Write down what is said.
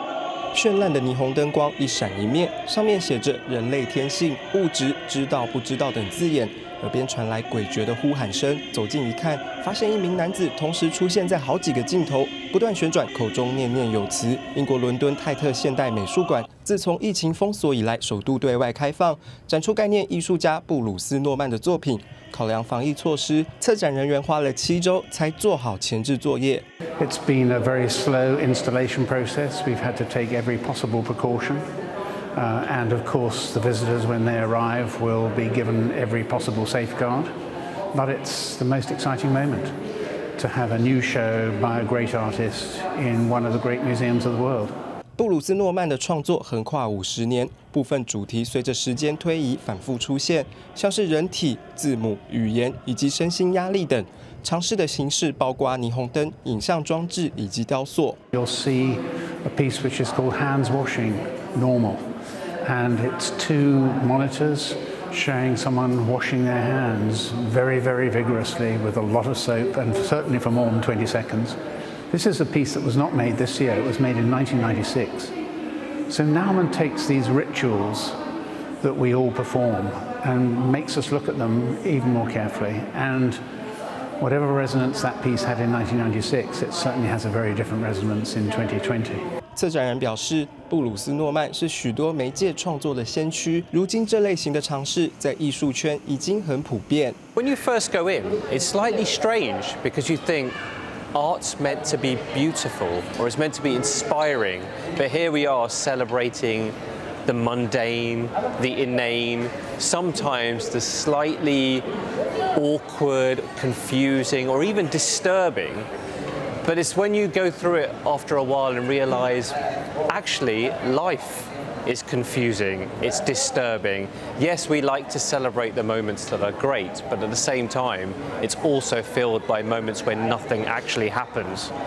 绚烂的霓虹灯光一闪一灭，上面写着“人类天性、物质、知道不知道”等字眼。耳边传来诡谲的呼喊声，走近一看，发现一名男子同时出现在好几个镜头，不断旋转，口中念念有词。英国伦敦泰特现代美术馆自从疫情封锁以来，首度对外开放，展出概念艺术家布鲁斯诺曼的作品。考量防疫措施，策展人员花了七周才做好前置作业。It's been a very slow installation process. We've had to take every possible precaution. Uh, and of course, the visitors, when they arrive, will be given every possible safeguard. But it's the most exciting moment to have a new show by a great artist in one of the great museums of the world. 布鲁斯诺曼的创作横跨五十年，部分主题随着时间推移反复出现，像是人体、字母、语言以及身心压力等。尝试的形式包括霓虹灯、影像装置以及雕塑。You'll see a piece which is called Hands Washing Normal and it's two monitors showing someone washing their hands very, very vigorously with a lot of soap and certainly for more than 20 seconds. This is a piece that was not made this year, it was made in 1996. So Nauman takes these rituals that we all perform and makes us look at them even more carefully. And whatever resonance that piece had in 1996, it certainly has a very different resonance in 2020. 策展人表示，布鲁斯·诺曼是许多媒介创作的先驱，如今这类型的尝试在艺术圈已经很普遍。When you first go in, it's slightly strange because you think. art's meant to be beautiful or it's meant to be inspiring, but here we are celebrating the mundane, the inane, sometimes the slightly awkward, confusing, or even disturbing. But it's when you go through it after a while and realize actually life is confusing, it's disturbing. Yes, we like to celebrate the moments that are great, but at the same time, it's also filled by moments when nothing actually happens.